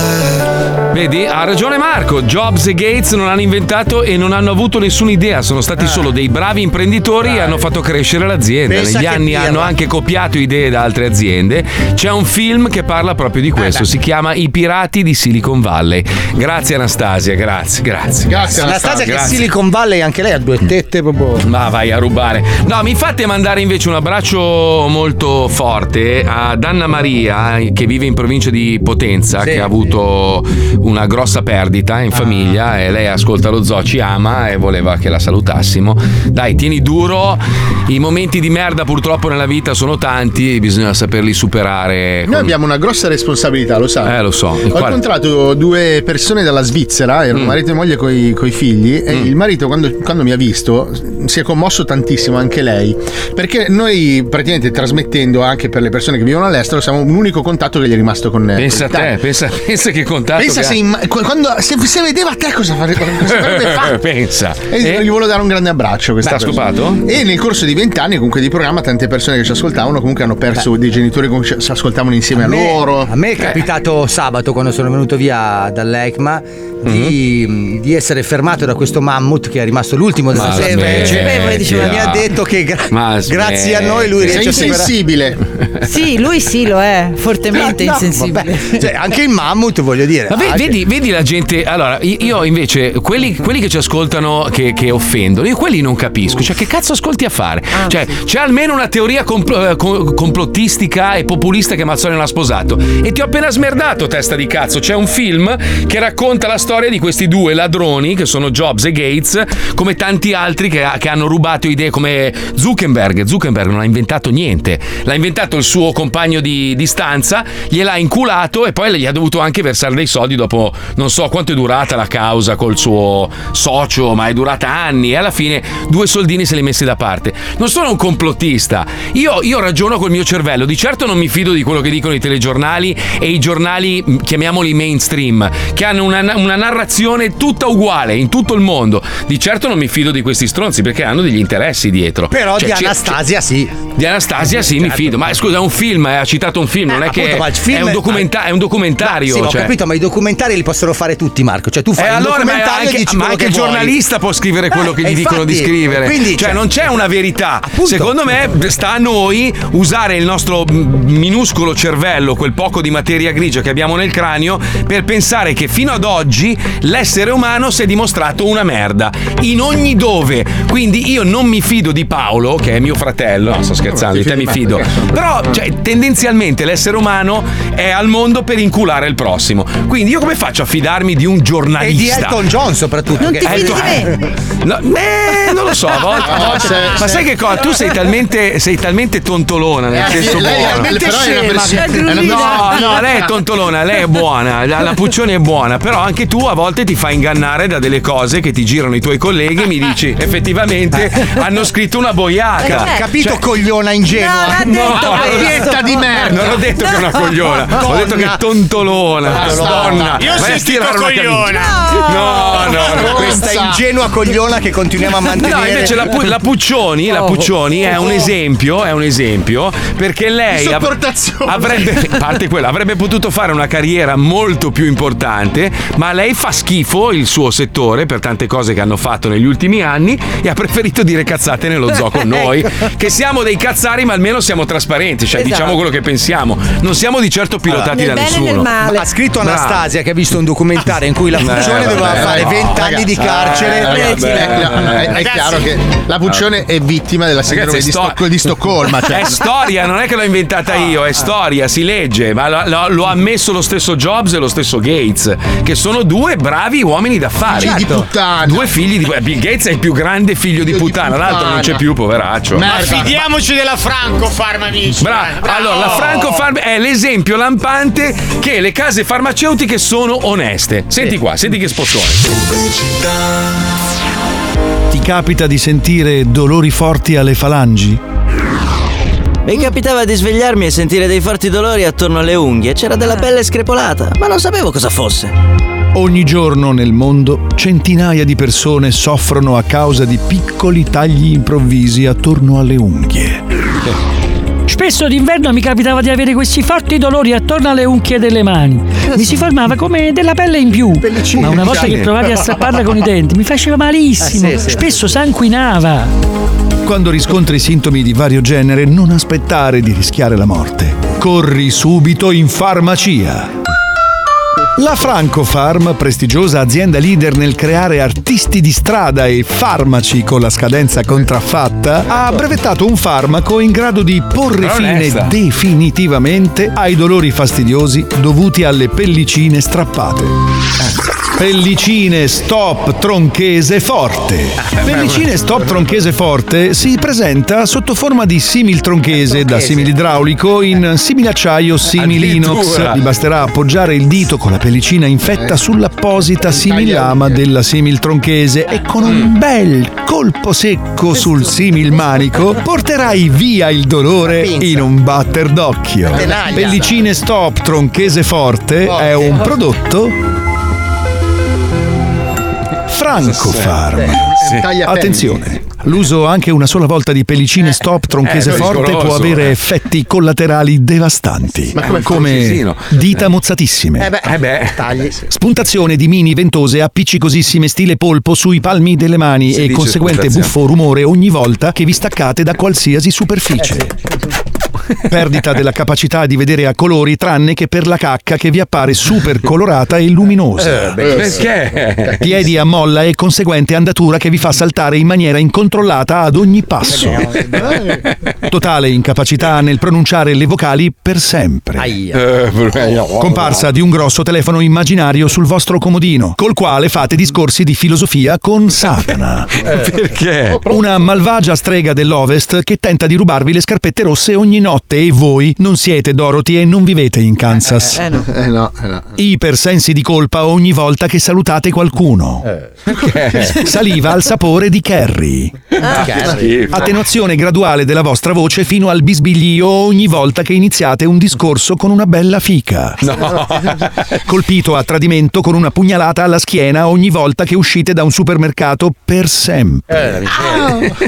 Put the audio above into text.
Vedi, ha ragione Marco. Ecco, Jobs e Gates non hanno inventato e non hanno avuto nessuna idea, sono stati solo dei bravi imprenditori e hanno fatto crescere l'azienda. Pensa Negli che anni pirla. hanno anche copiato idee da altre aziende. C'è un film che parla proprio di questo, si chiama I pirati di Silicon Valley. Grazie Anastasia, grazie, grazie. Anastasia che Grazie. Mm. Silicon Valley anche lei ha due tette proprio. Ma vai a rubare. No, mi fate mandare invece un abbraccio molto forte ad Anna Maria eh, che vive in provincia di Potenza, che ha avuto una grossa perdita in famiglia e lei ascolta lo zoo, ci ama e voleva che la salutassimo. Dai, tieni duro, i momenti di merda purtroppo nella vita sono tanti, bisogna saperli superare. Noi abbiamo una grossa responsabilità, lo sai. Eh, lo so. Ho Guarda- incontrato due persone dalla Svizzera, erano Mm. marito e moglie con i figli, e il marito quando, quando mi ha visto si è commosso tantissimo anche lei, perché noi praticamente trasmettendo anche per le persone che vivono all'estero siamo un unico contatto che gli è rimasto con eh, Pensa a con l'Italia. te, pensa, pensa che contatto. Pensa che se, ha. imma- qu- quando, se, se vedeva te cosa fare- cosa avrebbe fatto. Pensa. E gli volevo dare un grande abbraccio. Questa L'ha cosa. scopato? E nel corso di vent'anni, comunque, di programma, tante persone che ci ascoltavano, comunque hanno perso dei genitori che ci- si ascoltavano insieme a, me- loro. A Eh. me è capitato sabato quando sono venuto via dall'ECMA di, di essere fermato da questo mammut che è rimasto l'ultimo della Mm-hmm. Ma eh, sua smettila. specie. Cioè, E diceva, mi ha detto che gra- Ma grazie a noi lui smettila. riesce a Sì, lui sì lo è, fortemente No, no, insensibile. Cioè, anche il mammut, voglio dire. Ma ve- vedi, vedi la gente. Allora, i- io invece, quelli, quelli che ci ascoltano che, che offendono, io quelli non capisco. Cioè, che cazzo ascolti a fare? Cioè, c'è almeno una teoria compl- eh, co- complottistica e populista che Mazzoni non ha sposato. E ti ho appena smerdato, testa di cazzo. C'è un film che racconta la storia di questi due ladroni, che sono Jobs e Gates, come tanti altri che, che hanno rubato idee come Zuckerberg. Zuckerberg non ha inventato niente, l'ha inventato il suo compagno di, di stanza, gliel'ha inculato e poi gli ha dovuto anche versare dei soldi dopo non so quanto è durata la causa col suo socio, ma è durata anni e alla fine due soldini se li ha messi da parte. Non sono un complottista, io, io ragiono col mio cervello, di certo non mi fido di quello che dicono i telegiornali e i giornali, mh, chiamiamoli mainstream, che hanno una, una narrazione tutta uguale in tutto il mondo. Di certo non mi fido di questi stronzi perché hanno degli interessi dietro. Cioè, Però di ci- Anastasia sì. Certo. Di Anastasia sì, mi fido. Ma scusa, è un film, eh, ha citato un film, non è Eh, che appunto, ma il film è, un è- documenta- è un Sì, documentario. ma ho cioè. capito, ma i documentari li possono fare tutti, Marco. Cioè, tu fai Eh, un allora, ma documentario e anche- dici ma quello anche che il vuoi. giornalista può scrivere quello che eh, gli dicono di infatti, scrivere. quindi, cioè, cioè, non c'è una verità. Secondo me sta a noi usare il nostro mm, minuscolo cervello, quel poco di materia grigia che abbiamo nel cranio, per pensare che fino ad oggi l'essere umano si è dimostrato una merda. In ogni dove. Quindi io non mi fido di Paolo, che è mio fratello. No, sto scherzando, di te mi fido. Però, cioè, tendenzialmente l'essere umano è al mondo per inculare il prossimo. Quindi io come faccio a fidarmi di un E giornalista? di Elton John soprattutto. Non che- ti fidi di me? No, eh, non lo so, a volte- a No, volte- se- ma se- sai che cosa? Tu sei talmente, sei talmente tontolona nel Eh, senso lei è buono. talmente Però è una scema, persona- è no, grullina. no, lei è tontolona, lei è buona, la, la Puccioni è buona, però anche tu a volte ti fai ingannare da delle cose che ti girano i tuoi colleghi e mi dici effettivamente Eh. hanno scritto una boiata. Cioè, capito, Cioè, cogliona ingenua. No, l'ha detto questo. Detta Non ho detto che è una cogliona, ho Donna. detto che è tontolona. Basta. Ah, Donna. Io ho Vai a sentito stirare una camicia. No, no, no. Questa ingenua cogliona che continuiamo a mantenere. Oh. No, invece la, Pu- la Puccioni, la Puccioni è un esempio, è un esempio, perché lei av- avrebbe, a parte quello, avrebbe potuto fare una carriera molto più importante, ma lei fa schifo il suo settore per tante cose che hanno fatto negli ultimi anni e ha preferito dire cazzate nello zoo con noi, che siamo dei cazzari ma almeno siamo trasparenti, cioè Esatto. diciamo quello che pensiamo, non siamo di certo pilotati da nessuno. Ma ha scritto Bravo. Anastasia che ha visto un documentario in cui la Eh, Puccioni vabbè, doveva fare no, 20 ragazzi. anni di carcere. Eh, vabbè, Sì, eh, no, No, ecco, è, è Ragazzi. chiaro che la Puccione è vittima della sindrome Ragazzi, è di, sto- Stocco- di Stoccolma. Cioè. È storia, non è che l'ho inventata io, è storia, si legge, ma lo, lo- lo ha ammesso lo stesso Jobs e lo stesso Gates, che sono due bravi uomini d'affari. Figli di puttana. Due figli di Bill Gates è il più grande figlio di puttana, l'altro non c'è più, poveraccio. Ma fidiamoci della Franco Farm, amici. Bra- dai, bravo. allora, la Franco Farm è l'esempio lampante che le case farmaceutiche sono oneste. Senti qua, senti che spossone. Ti capita di sentire dolori forti alle falangi? Mi capitava di svegliarmi e sentire dei forti dolori attorno alle unghie. C'era della pelle screpolata, ma non sapevo cosa fosse. Ecco, Ogni giorno nel mondo centinaia di persone soffrono a causa di piccoli tagli improvvisi attorno alle unghie. Spesso d'inverno mi capitava di avere questi forti dolori attorno alle unghie delle mani. Mi si formava come della pelle in più. Ma una volta che provavi a strapparla con i denti mi faceva malissimo. Eh, sì, sì. Spesso sanguinava. Quando riscontri sintomi di vario genere, non aspettare di rischiare la morte. Corri subito in farmacia. La Francofarm, prestigiosa azienda leader nel creare artisti di strada e farmaci con la scadenza contraffatta, ha brevettato un farmaco in grado di porre Però onesta. fine definitivamente ai dolori fastidiosi dovuti alle pellicine strappate. Pellicine Stop Tronchese Forte. Ah, Pellicine Stop Tronchese Forte si presenta sotto forma di simil tronchese da simil idraulico in simil acciaio simil inox. Addirittura. Vi basterà appoggiare il dito con la pellicina Eh. infetta sull'apposita similama della simil tronchese e con Mm. un bel colpo secco sul simil manico porterai via il dolore in un batter d'occhio. Tenaglia. Pellicine Stop Tronchese Forte è un prodotto Francofarm. Sì. Taglia pelli. Attenzione. L'uso anche una sola volta di pellicine stop tronchese eh, forte pericoloso, può avere eh. effetti collaterali devastanti, Ma come come francesino. dita mozzatissime, Eh beh, tagli. spuntazione di mini ventose appiccicosissime stile polpo sui palmi delle mani Si e dice conseguente spuntazione. buffo rumore ogni volta che vi staccate da qualsiasi Eh, superficie. Perdita della capacità di vedere a colori tranne che per la cacca che vi appare super colorata e luminosa. Eh, bellissimo. Perché? Piedi a molla e conseguente andatura che vi fa saltare in maniera incontrollata ad ogni passo. Totale incapacità nel pronunciare le vocali per sempre. Comparsa di un grosso telefono immaginario sul vostro comodino, col quale fate discorsi di filosofia con Satana. Perché? Eh, Una malvagia strega dell'Ovest che tenta di rubarvi le scarpette rosse ogni notte e voi non siete Dorothy e non vivete in Kansas. Eh, no. Eh, no, eh, no. Ipersensi di colpa ogni volta che salutate qualcuno. Eh. Saliva al sapore di Kerry. Ah, Ah. Ah, Attenuazione graduale della vostra voce fino al bisbiglio ogni volta che iniziate un discorso con una bella fica. Colpito a tradimento con una pugnalata alla schiena ogni volta che uscite da un supermercato per sempre.